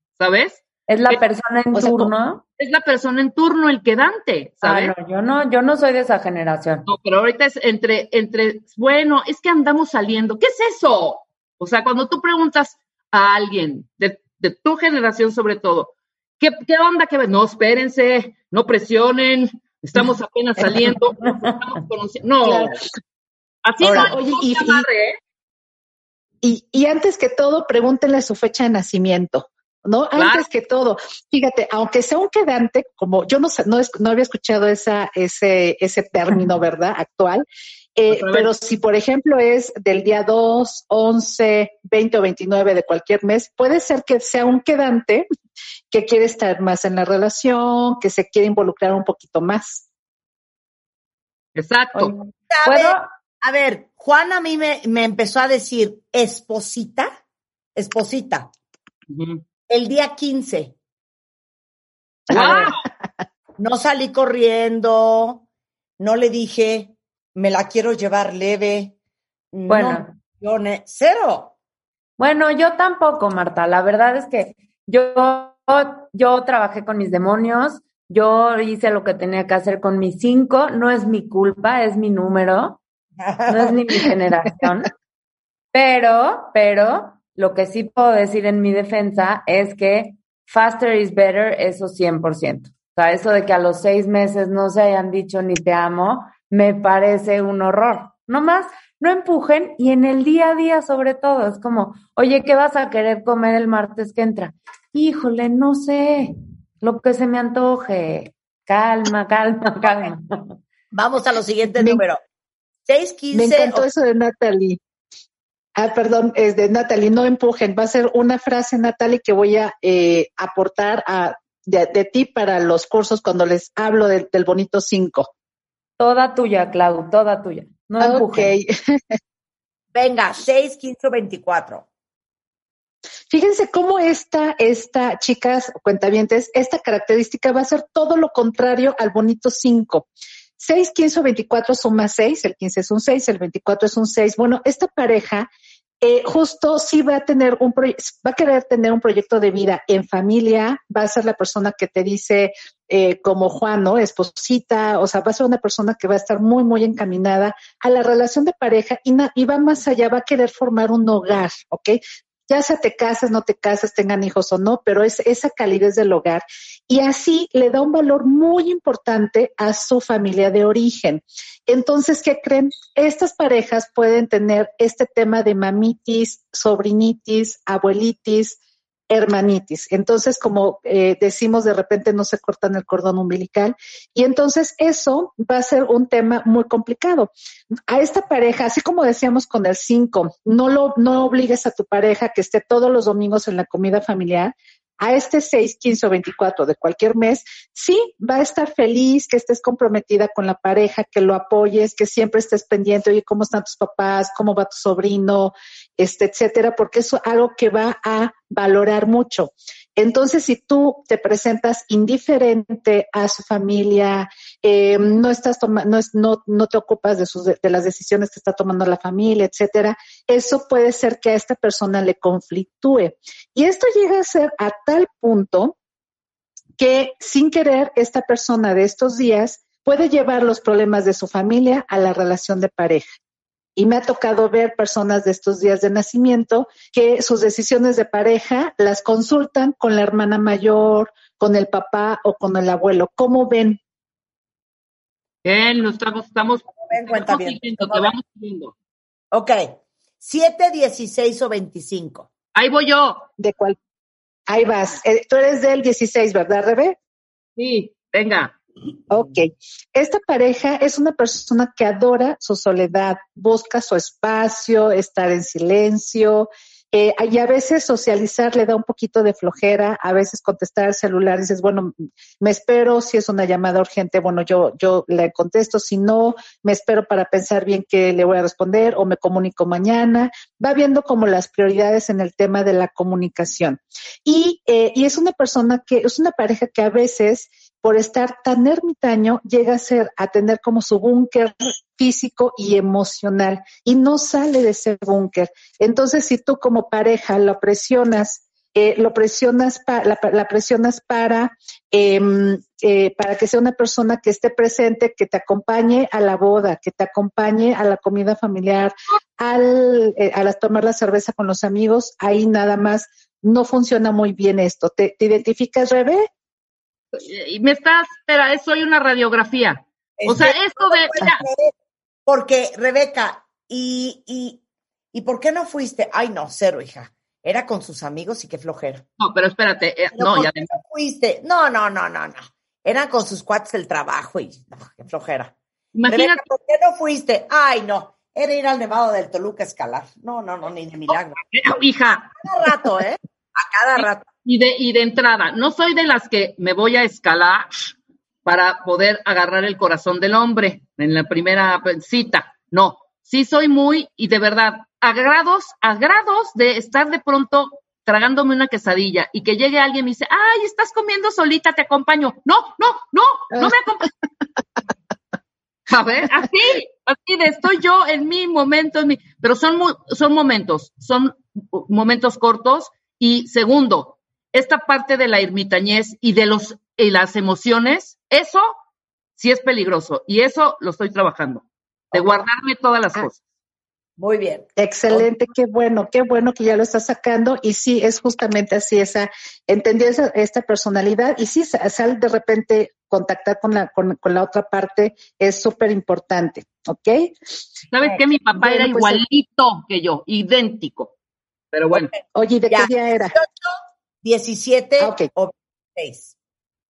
¿sabes? ¿Es la Eh, persona en o sea, turno? Es la persona en turno, el quedante, Ah, ¿sabes? no, yo no, yo no soy de esa generación. No, pero ahorita es entre, entre, bueno, es que andamos saliendo. ¿Qué es eso? O sea, cuando tú preguntas a alguien de, de tu generación sobre todo, ¿qué, qué onda? que No, espérense, no presionen, estamos apenas saliendo, no estamos conociendo. No, Claro. así Ahora, no, oye, y- ¿eh? Y, y antes que todo, pregúntenle su fecha de nacimiento, ¿no? Claro. Antes que todo, fíjate, aunque sea un quedante, como yo no no, es- no había escuchado esa, ese, ese término, ¿verdad? Actual. Eh, pero si, por ejemplo, es del día 2, 11, 20 o 29 de cualquier mes, puede ser que sea un quedante que quiere estar más en la relación, que se quiere involucrar un poquito más. Exacto. A ¿Puedo? ver, a ver, Juan a mí me, me empezó a decir esposita, esposita, el día 15. ¡Guau! No salí corriendo, no le dije, me la quiero llevar leve. no Bueno. yo ne- cero. Bueno, yo tampoco, Marta. La verdad es que yo, yo trabajé con mis demonios, yo hice lo que tenía que hacer con mis cinco, no es mi culpa, es mi número, no es ni mi generación. Pero, pero, lo que sí puedo decir en mi defensa es que faster is better, eso 100%. O sea, eso de que a los seis meses no se hayan dicho ni te amo, me parece un horror. No más, no empujen y en el día a día sobre todo, es como, oye, ¿qué vas a querer comer el martes que entra? Híjole, no sé, lo que se me antoje. Calma, calma, calma. Vamos a lo siguiente Me- número. 6, 15. Me encantó eso de Natalie. Ah, perdón, es de Natalie, no empujen. Va a ser una frase, Natalie, que voy a eh, aportar a, de, de ti para los cursos cuando les hablo del- del bonito 5. Toda tuya, Clau, toda tuya. No ok. empujen. Venga, 6, 15 o 24. Fíjense cómo esta, esta, chicas, cuentavientes, esta característica va a ser todo lo contrario al bonito 5. 6, 15 o 24 suma 6, el 15 es un 6, el 24 es un 6. Bueno, esta pareja eh, justo sí va a tener un va a querer tener un proyecto de vida en familia, va a ser la persona que te dice eh, como Juan, ¿no? Esposita, o sea, va a ser una persona que va a estar muy, muy encaminada a la relación de pareja y, y va más allá, va a querer formar un hogar, ¿ok? Ya sea te casas, no te casas, tengan hijos o no, pero es esa calidez del hogar. Y así le da un valor muy importante a su familia de origen. Entonces, ¿qué creen? Estas parejas pueden tener este tema de mamitis, sobrinitis, abuelitis, hermanitis. Entonces, como eh, decimos, de repente no se cortan el cordón umbilical y entonces eso va a ser un tema muy complicado. A esta pareja, así como decíamos con el 5, no lo no obligues a tu pareja que esté todos los domingos en la comida familiar, a este 6, 15 o 24 de cualquier mes, sí va a estar feliz, que estés comprometida con la pareja, que lo apoyes, que siempre estés pendiente, oye, ¿cómo están tus papás? ¿Cómo va tu sobrino? Este, etcétera, porque es algo que va a valorar mucho. Entonces, si tú te presentas indiferente a su familia, eh, no estás no, no, no te ocupas de, sus, de las decisiones que está tomando la familia, etcétera, eso puede ser que a esta persona le conflictúe. Y esto llega a ser a tal punto que sin querer esta persona de estos días puede llevar los problemas de su familia a la relación de pareja. Y me ha tocado ver personas de estos días de nacimiento que sus decisiones de pareja las consultan con la hermana mayor, con el papá o con el abuelo. ¿Cómo ven? Bien, estamos, estamos, ven, cuenta bien. te vamos viendo. Ok, 7, 16 o 25. Ahí voy yo. ¿De cuál? Ahí vas. Eh, tú eres del 16, ¿verdad, Rebe? Sí, venga. Ok. Esta pareja es una persona que adora su soledad, busca su espacio, estar en silencio, eh, y a veces socializar le da un poquito de flojera, a veces contestar al celular, dices, bueno, me espero, si es una llamada urgente, bueno, yo, yo le contesto, si no, me espero para pensar bien qué le voy a responder o me comunico mañana. Va viendo como las prioridades en el tema de la comunicación. Y, eh, y es una persona que, es una pareja que a veces por estar tan ermitaño, llega a ser, a tener como su búnker físico y emocional y no sale de ese búnker. Entonces, si tú como pareja lo presionas, eh, lo presionas la, la, presionas para em, eh, para que sea una persona que esté presente, que te acompañe a la boda, que te acompañe a la comida familiar, al eh, a tomar la cerveza con los amigos, ahí nada más no funciona muy bien esto. ¿Te, te identificas, Rebe? Y me estás, espera, soy una radiografía. O sea, esto de... Porque, Rebeca, y, y, ¿y por qué no fuiste? Ay, no, cero, hija. Era con sus amigos y qué flojera. No, pero espérate, eh, no, ya no fuiste? No, no, no, no, no. Eran con sus cuates del trabajo y no, qué flojera. Imagínate. ¿por qué no fuiste? Ay, no. Era ir al Nevado del Toluca a escalar. No, no, no, ni de milagro. hija. A cada rato, ¿eh? A cada rato. Y de, y de entrada, no soy de las que me voy a escalar para poder agarrar el corazón del hombre en la primera cita. No, sí soy muy, y de verdad, a grados, a grados de estar de pronto tragándome una quesadilla y que llegue alguien y me dice, ay, estás comiendo solita, te acompaño. No, no, no, no me acompaño. A ver, así, así de estoy yo en mi momento, en mi, pero son, son momentos, son momentos cortos. Y segundo, esta parte de la ermitañez y de los y las emociones, eso sí es peligroso y eso lo estoy trabajando, de guardarme todas las ah. cosas. Muy bien. Excelente, qué bueno, qué bueno que ya lo estás sacando y sí, es justamente así, esa, entendí esta personalidad y sí, sal de repente contactar con la, con, la otra parte es súper importante, ¿ok? ¿Sabes qué? Mi papá era pues, igualito que yo, idéntico, pero bueno. Oye, ¿de qué día era? 17 ah, o 26.